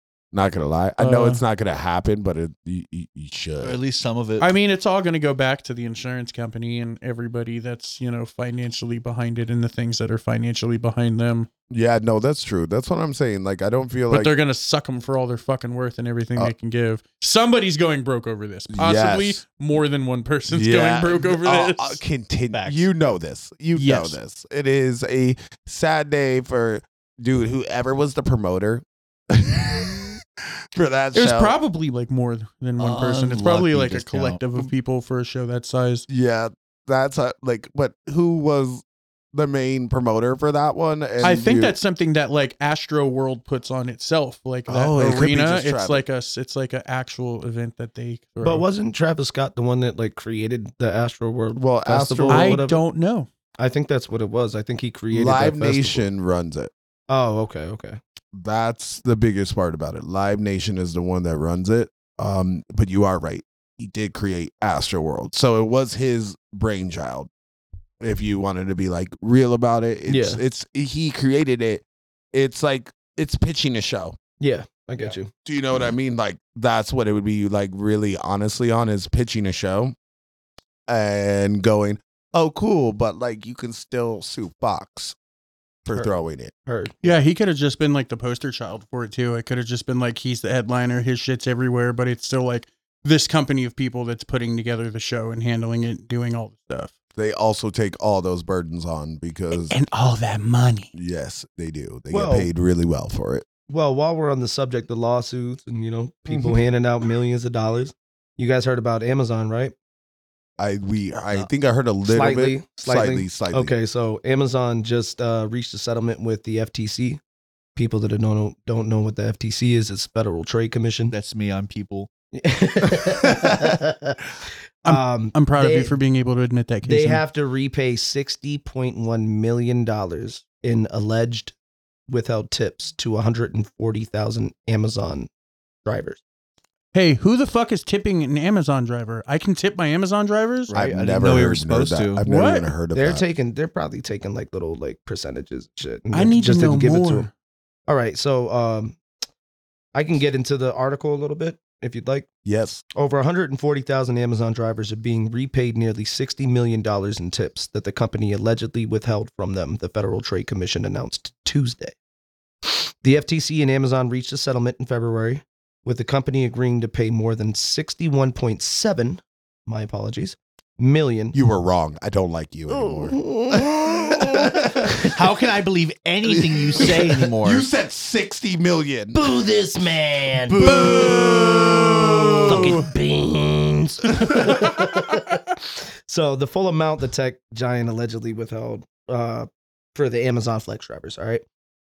Not gonna lie. I know Uh, it's not gonna happen, but it. You, you, you should. Or at least some of it. I mean, it's all going to go back to the insurance company and everybody that's you know financially behind it and the things that are financially behind them. Yeah. No, that's true. That's what I'm saying. Like, I don't feel but like. they're going to suck them for all their fucking worth and everything Uh, they can give. Somebody's going broke over this. Possibly Yes. more than one person's Yeah. going broke over Uh, this. uh, continue. Facts. You know this. You Yes. know this. It is a sad day for dude. Whoever was the promoter for that There's show. probably like more than one person. It's probably Unlucky like a discount. collective of people for a show that size. yeah, that's a, like. But who was the main promoter for that one? And I think you- that's something that like Astro World puts on itself. Like that Oh, it could be arena, just it's Travis. like a s- it's like an actual event that they. Throw. But wasn't Travis Scott the one that like created the Astro World? well, Astro Festival or I whatever? don't know. I think that's what it was. I think he created Live that festival. Nation runs it. Oh, okay, okay. That's the biggest part about it. Live Nation is the one that runs it. Um, but you are right. He did create Astroworld. So it was his brainchild. If you wanted to be like real about it, it's Yeah. it's he created it. It's like it's pitching a show. Yeah, I get you. Do you know what Mm-hmm. I mean? Like that's what it would be like really honestly on is pitching a show and going, "Oh cool, but like you can still sue Fox for Sure. throwing it." Heard. Yeah, he could have just been like the poster child for it too. It could have just been like he's the headliner, his shit's everywhere, but it's still like this company of people that's putting together the show and handling it, doing all the stuff. They also take all those burdens on because And all that money. Yes, they do. They Well- get paid really well for it. Well, while we're on the subject of lawsuits and you know people handing out millions of dollars, you guys heard about Amazon, right? I we I Uh, think I heard a little slightly, bit slightly. slightly slightly. Okay, so Amazon just uh, reached a settlement with the FTC. People that don't know, don't know what the FTC is, it's Federal Trade Commission. That's me. I'm people. um, I'm proud of They- you for being able to admit that. they Casey. have to repay sixty point one million dollars in alleged withheld tips to one hundred and forty thousand Amazon drivers. Hey, who the fuck is tipping an Amazon driver? I can tip my Amazon drivers. Right, I I've didn't never know we were heard supposed that. to. I've never What? even heard of They're that. taking, they're probably taking like little like percentages and shit. and I they need just to know didn't give it more. 'em. All right, so um, I can get into the article a little bit if you'd like. yes. Over 140,000 Amazon drivers are being repaid nearly $60 million in tips that the company allegedly withheld from them, the Federal Trade Commission announced Tuesday. The FTC and Amazon reached a settlement in February, with the company agreeing to pay more than 61.7, my apologies, million. You were wrong. I don't like you anymore. How can I believe anything you say anymore? You said 60 million. Boo this man! Boo. beans. so the full amount the tech giant allegedly withheld uh, for the Amazon Flex drivers. All right.